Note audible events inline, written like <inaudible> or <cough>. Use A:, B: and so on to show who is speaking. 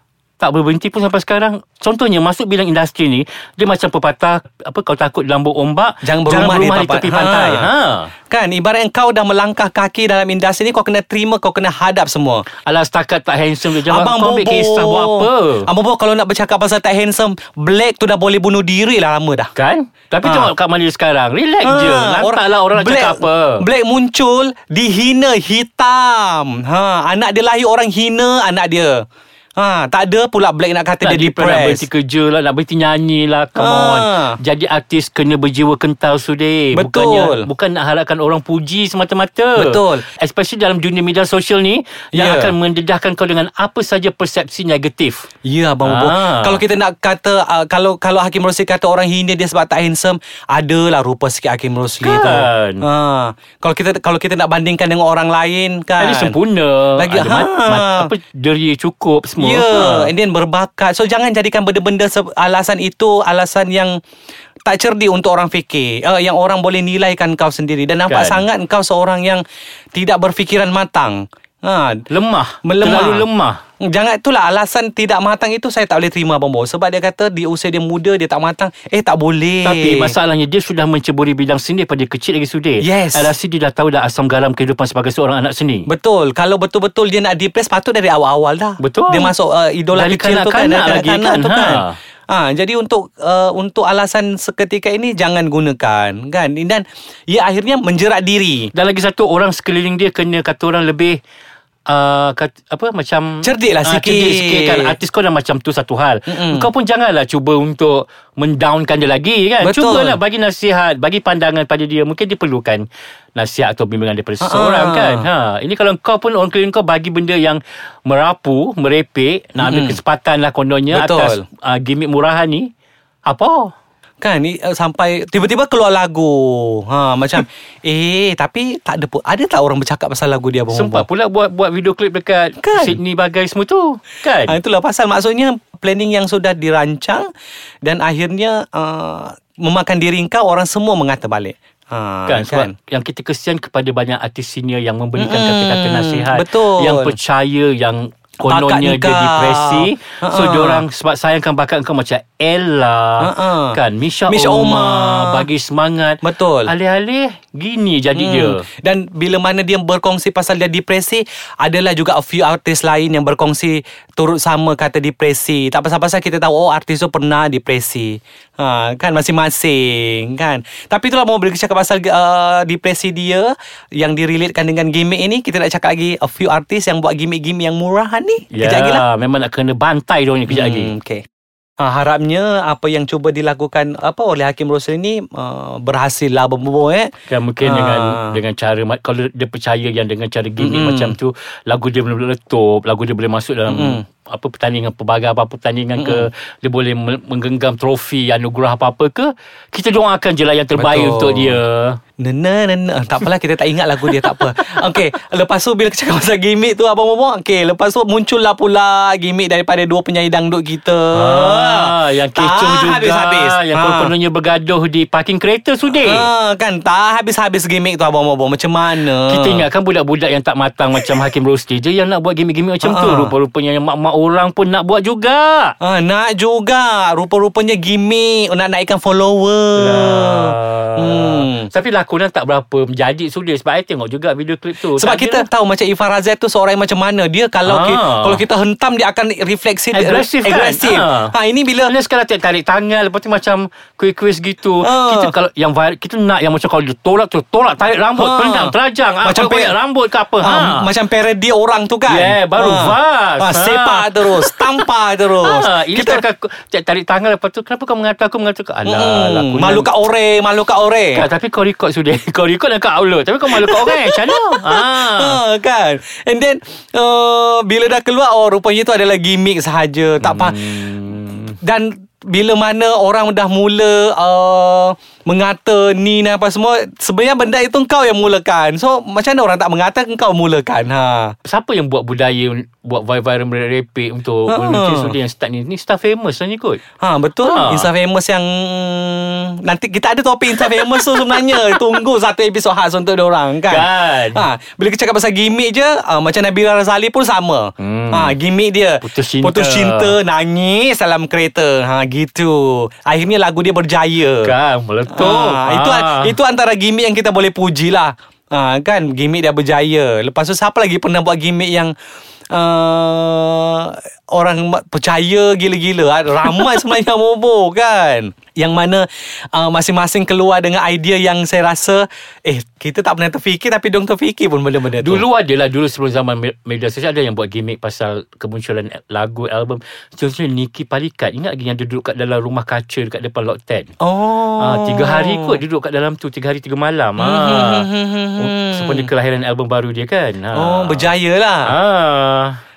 A: Tak berhenti pun sampai sekarang Contohnya Masuk bidang industri ni Dia macam pepatah Apa kau takut lambung ombak
B: Jangan berumah,
A: jangan berumah di,
B: di,
A: tepi pantai ha.
B: Kan ibarat yang kau dah melangkah kaki dalam industri ni kau kena terima kau kena hadap semua.
A: Alah setakat tak handsome je Jangan kau ambil kisah buat apa
B: Abang Bobo kalau nak bercakap pasal tak handsome, black tu dah boleh bunuh diri lah lama dah.
A: Kan Tapi
B: Ha.
A: tengok kat Malaysia sekarang Relax ha. je Lantaklah orang, orang nak
B: Ah, black,
A: cakap apa
B: Black muncul Dihina hitam ha, Anak dia lahir orang hina Anak dia ha, Tak ada pula Black nak kata
A: Tak
B: dia
A: depressed. Nak berhenti
B: depressed
A: kerja lah Nak berhenti nyanyi lah Come
B: Ah.
A: on Jadi artis kena berjiwa kental sudi
B: Betul.
A: Bukannya, Bukan nak harapkan orang puji semata-mata
B: Betul.
A: Especially dalam dunia media sosial ni Yang
B: Ya.
A: yeah. akan mendedahkan kau dengan Apa saja persepsi negatif
B: Ya Abang Bobo
A: Ah.
B: Kalau kita nak kata uh, Kalau kalau Hakim Rosli kata orang hina dia sebab tak handsome Adalah rupa sikit Hakim Rosli tu
A: Kan.
B: ha. Kalau kita kalau kita nak bandingkan dengan orang lain kan
A: Lagi sempurna
B: Lagi,
A: Ada mat,
B: ha.
A: mat, Apa Deri cukup semua
B: Ya yeah,
A: Ha.
B: And then berbakat So jangan jadikan benda-benda se- Alasan itu Alasan yang Tak cerdik untuk orang fikir uh, Yang orang boleh nilaikan kau sendiri Dan nampak
A: Kan.
B: sangat Kau seorang yang Tidak berfikiran matang ha,
A: Lemah
B: Melemah.
A: Terlalu lemah
B: Jangan itulah alasan tidak matang itu saya tak boleh terima Abang Bo Sebab dia kata di usia dia muda dia tak matang Eh tak boleh
A: Tapi masalahnya dia sudah menceburi bidang seni daripada kecil lagi sudir.
B: Yes.
A: I rasa dia dah tahu dah asam garam kehidupan sebagai seorang anak seni.
B: Betul Kalau betul-betul dia nak depress Patut dari awal-awal dah
A: Betul.
B: Dia masuk uh, idola
A: Dari
B: kecil tu kan
A: kanak-kanak
B: Dari
A: lagi
B: kanak-kanak
A: kan,
B: tu kan
A: ha.
B: Ha, jadi untuk uh, untuk alasan seketika ini jangan gunakan kan dan ia akhirnya menjerat diri.
A: Dan lagi satu orang sekeliling dia kena kata orang lebih uh, kat, apa macam
B: Cerdik lah
A: Ah,
B: sikit.
A: cerdik sikit kan artis kau dah macam tu satu hal
B: Mm-mm.
A: kau pun janganlah cuba untuk mendownkan dia lagi kan
B: Betul.
A: cubalah bagi nasihat bagi pandangan pada dia mungkin dia perlukan nasihat atau bimbingan daripada
B: Ah.
A: seorang kan ha ini kalau kau pun orang klien kau bagi benda yang merapu merepek nak ambil
B: Mm-mm.
A: kesempatan lah kononnya
B: Betul.
A: atas uh, gimmick murahan ni apa
B: Kan ni uh, sampai tiba-tiba keluar lagu. Ha
A: <laughs>
B: macam eh tapi tak ada pun ada tak orang bercakap pasal lagu dia abang?
A: Sempat
B: Bobo?
A: pula buat buat video klip dekat
B: Oh,
A: kan?
B: Kan?
A: Sydney bagai semua tu. Kan?
B: Ha, itulah pasal maksudnya planning yang sudah dirancang dan akhirnya uh, memakan diri kau orang semua mengata balik. Ha
A: kan sebab yang kita kesian kepada banyak artis senior yang memberikan
B: Mm-mm.
A: kata-kata nasihat
B: Betul.
A: yang percaya yang kononnya dia
B: Bakat kau.
A: depresi so
B: Ha-ha.
A: diorang sebab sayangkan bakat kau macam Ella
B: Ha-ha.
A: kan Misha,
B: Misha Omar.
A: bagi semangat
B: Betul.
A: alih-alih gini jadi
B: Hmm.
A: dia
B: Dan bila mana dia berkongsi pasal dia depresi, adalah juga a few artis lain yang berkongsi turut sama kata depresi. Tak pasal-pasal kita tahu oh artis tu pernah depresi. Ha, kan masing-masing kan. Tapi itulah mau boleh cakap pasal uh, depresi dia yang direlatekan dengan gimmick ini, kita nak cakap lagi a few artis yang buat gimmick-gimmick yang murahan ni.
A: ya
B: Kejap lagi lah.
A: memang nak kena bantai diorang ni kejap lagi
B: Hmm, okay. Ha, harapnya apa yang cuba dilakukan apa oleh Hakim Rosli ni uh, berhasil lah bobo eh.
A: Kan mungkin
B: Ah.
A: dengan dengan cara ma- kalau dia percaya yang dengan cara gimmick
B: Mm-mm.
A: mm-hmm. macam tu lagu dia boleh letup, lagu dia boleh masuk dalam
B: Mm-mm.
A: mm-hmm. apa pertandingan pelbagai apa pertandingan mm-hmm. ke, dia boleh me- menggenggam trofi anugerah apa-apa ke, kita doakan je lah yang terbaik Betul. untuk
B: Betul.
A: dia.
B: Nena nena Tak apalah kita tak ingat lagu dia Tak apa Okay Lepas tu bila cakap pasal gimmick tu Abang Bobo Okay lepas tu muncullah pula Gimmick daripada dua penyanyi dangdut kita
A: Ah, yang kecoh
B: Tak
A: juga
B: habis-habis.
A: yang
B: Ah.
A: konon-kononnya bergaduh di parking kereta sudi.
B: Ah, Kan tak habis-habis gimmick tu Abang Bobo Macam mana
A: Kita ingatkan budak-budak yang tak matang macam Hakim Rosti je yang nak buat gimmick-gimmick macam tu.
B: Ah.
A: Rupa-rupanya yang mak-mak orang pun nak buat juga.
B: Ah, nak juga Rupa-rupanya gimmick Nak naikkan follower
A: Lah.
B: Hmm.
A: Hmm. Tapi lakonan tak berapa menjadi sudah sebab saya tengok juga video klip tu.
B: Sebab
A: Tak
B: kita
A: ada
B: tahu macam Ifah Razia tu seorang yang macam mana dia kalau
A: Ah.
B: kita, kalau kita hentam dia akan refleksi
A: Agresif kan?
B: agresif.
A: Ah.
B: Ha ini bila
A: Bila sekarang tarik, tarik tangan Lepas tu macam Kuis-kuis gitu
B: Ah.
A: Kita kalau yang viral, Kita nak yang macam Kalau dia tolak tu Tolak tarik Eh, rambut
B: Ah.
A: Tendang terajang
B: Macam
A: Macam ah, koyak
B: pe-
A: rambut ke apa ha.
B: Ah, m- Macam parody orang tu kan
A: Yeah, baru vas.
B: ah,
A: Ah.
B: Sepak
A: <laughs>
B: terus Tampar terus
A: ha. Ini kita akan Tarik tangan Lepas tu Kenapa kau mengatur aku Mengatur aku Alah
B: Hmm,
A: lakonan.
B: malu kat orang Malu kat orang
A: Kak, Tapi kau record sudah <laughs> Kau record dan kau upload Tapi kau malu kat orang Macam
B: <laughs>
A: mana ha.
B: Ah, kan And then uh, Bila dah keluar Oh rupanya tu adalah gimmick sahaja Tak apa
A: Hmm.
B: Dan bila mana orang dah mula uh, mengata ni dan apa semua sebenarnya benda itu engkau yang mulakan. So macam mana orang tak mengata engkau mulakan. Ha.
A: Siapa yang buat budaya Buat viral merepek Untuk
B: Ha.
A: uh. Sudah yang start ni Ni star famous lah ni kot
B: Ha betul
A: Ha.
B: ha. Insta famous yang nanti kita ada topik Insta famous tu sebenarnya
A: <laughs>
B: tunggu satu episod khas untuk orang kan.
A: Kan.
B: Ha bila kita cakap pasal gimmick je uh, macam Nabila Razali pun sama. Hmm.
A: Hmm.
B: Ha gimmick dia
A: Putus cinta.
B: putus cinta nangis dalam kereta. Ha gitu. Akhirnya lagu dia berjaya.
A: Kan meletup Ha.
B: Ah, Ha. itu itu antara gimmick yang kita boleh puji lah. Ah, kan gimmick dia berjaya. Lepas tu siapa lagi pernah buat gimmick yang uh, orang ma- percaya gila-gila. Ah, Ramai sebenarnya <laughs> Mobo kan. Yang mana uh, masing-masing keluar dengan idea yang saya rasa eh kita tak pernah terfikir tapi dong terfikir pun benda-benda tu.
A: Dulu adalah Dulu sebelum zaman me- media sosial Ada yang buat gimmick Pasal kemunculan lagu Album Contohnya Niki Palikat Ingat lagi yang dia duduk Kat dalam rumah kaca Dekat depan lot 10
B: Oh.
A: Ah, tiga hari kot duduk kat dalam tu Tiga hari tiga malam ah. Sempena kelahiran album baru dia kan ah.
B: <laughs> Hmm. Oh, berjaya lah.
A: ah.